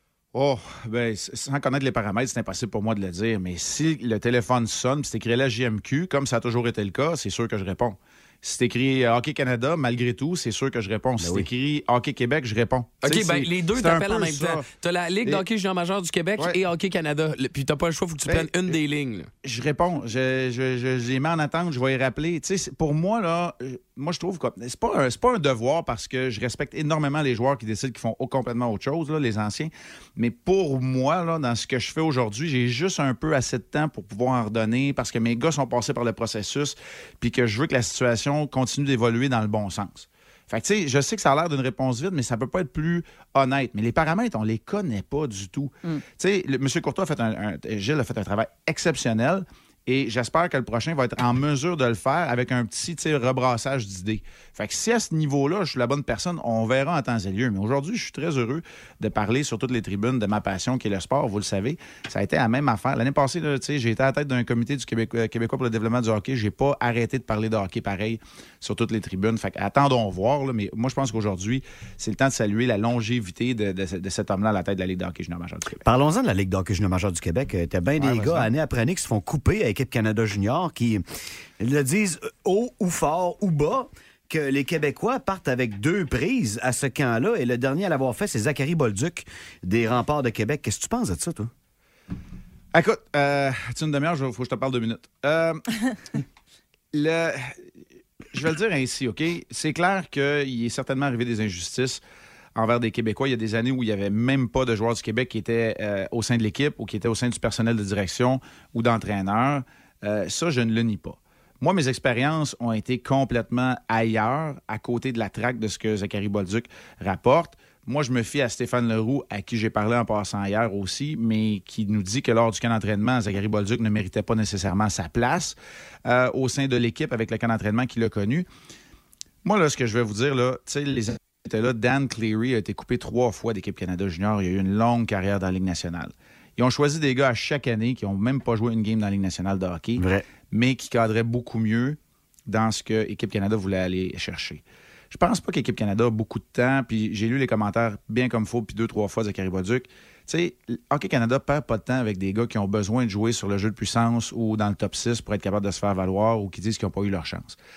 Oh, ben, s- sans connaître les paramètres, c'est impossible pour moi de le dire, mais si le téléphone sonne, puis c'est écrit là JMQ, comme ça a toujours été le cas, c'est sûr que je réponds. Si c'est écrit euh, Hockey Canada, malgré tout, c'est sûr que je réponds. si c'est écrit Hockey Québec, je réponds. Tu OK, sais, ben c'est- les deux c'est un t'appellent en peu même ça. temps. T'as la Ligue Et- d'hockey junior majeur du Québec Ouais. et Hockey Canada. Le- Puis t'as pas le choix, faut que tu Ben, prennes une des lignes. là. Je réponds. Je, je, je- je les mets en attente, je vais y rappeler. Tu sais, c'est- pour moi, là, euh, moi, je trouve que c'est pas, un- c'est pas un devoir parce que je respecte énormément les joueurs qui décident qu'ils font au- complètement autre chose, là, les anciens. Mais pour moi, là, dans ce que je fais aujourd'hui, j'ai juste un peu assez de temps pour pouvoir en redonner parce que mes gars sont passés par le processus puis que je veux que la situation continue d'évoluer dans le bon sens. Fait que, tu sais, je sais que ça a l'air d'une réponse vide, mais ça peut pas être plus honnête. Mais les paramètres, on les connaît pas du tout. Tu sais, le- M. Courtois a fait un, un- Gilles a fait un travail exceptionnel. Et j'espère que le prochain va être en mesure de le faire avec un petit tu sais, rebrassage d'idées. Fait que si à ce niveau-là, je suis la bonne personne, on verra en temps et lieu. Mais aujourd'hui, je suis très heureux de parler sur toutes les tribunes de ma passion qui est le sport. Vous le savez, ça a été la même affaire. L'année passée, là, tu sais, j'ai été à la tête d'un comité du Québec- euh, Québécois pour le développement du hockey. J'ai pas arrêté de parler de hockey pareil sur toutes les tribunes. Fait que attendons voir. là, mais moi, je pense qu'aujourd'hui, c'est le temps de saluer la longévité de, de ce- de cet homme-là à la tête de la Ligue de hockey junior majeur du Québec. Parlons-en de la Ligue d'hockey junior majeur du Québec. Euh, T'as bien des vas-y. gars, année après année, qui se font couper à Équipe Canada junior, qui le disent euh, haut ou fort ou bas, que les Québécois partent avec deux prises à ce camp-là. Et le dernier à l'avoir fait, c'est Zachary Bolduc, des Remparts de Québec. Qu'est-ce que tu penses de ça, toi? Écoute, euh, tu une demi-heure, il faut que je te parle deux minutes. Euh, le- je vais le dire ainsi, OK? C'est clair qu'il est certainement arrivé des injustices envers des Québécois. Il y a des années où il n'y avait même pas de joueurs du Québec qui étaient euh, au sein de l'équipe ou qui étaient au sein du personnel de direction ou d'entraîneur. Euh, ça, je ne le nie pas. Moi, mes expériences ont été complètement ailleurs, à côté de la traque de ce que Zachary Bolduc rapporte. Moi, je me fie à Stéphane Leroux, à qui j'ai parlé en passant hier aussi, mais qui nous dit que lors du camp d'entraînement, Zachary Bolduc ne méritait pas nécessairement sa place euh, au sein de l'équipe avec le camp d'entraînement qu'il a connu. Moi, là, ce que je vais vous dire, là, tu sais, les années qui étaient là, Dan Cleary a été coupé trois fois d'équipe Canada Junior. Il a eu une longue carrière dans la Ligue nationale. Ils ont choisi des gars à chaque année qui n'ont même pas joué une game dans la Ligue nationale de hockey, mais qui cadraient beaucoup mieux dans ce que Équipe Canada voulait aller chercher. Je pense pas qu'Équipe Canada a beaucoup de temps, puis j'ai lu les commentaires bien comme faux, puis deux, trois fois de Cariboduc. Tu sais, Hockey Canada perd pas de temps avec des gars qui ont besoin de jouer sur le jeu de puissance ou dans le top 6 pour être capable de se faire valoir ou qui disent qu'ils n'ont pas eu leur chance.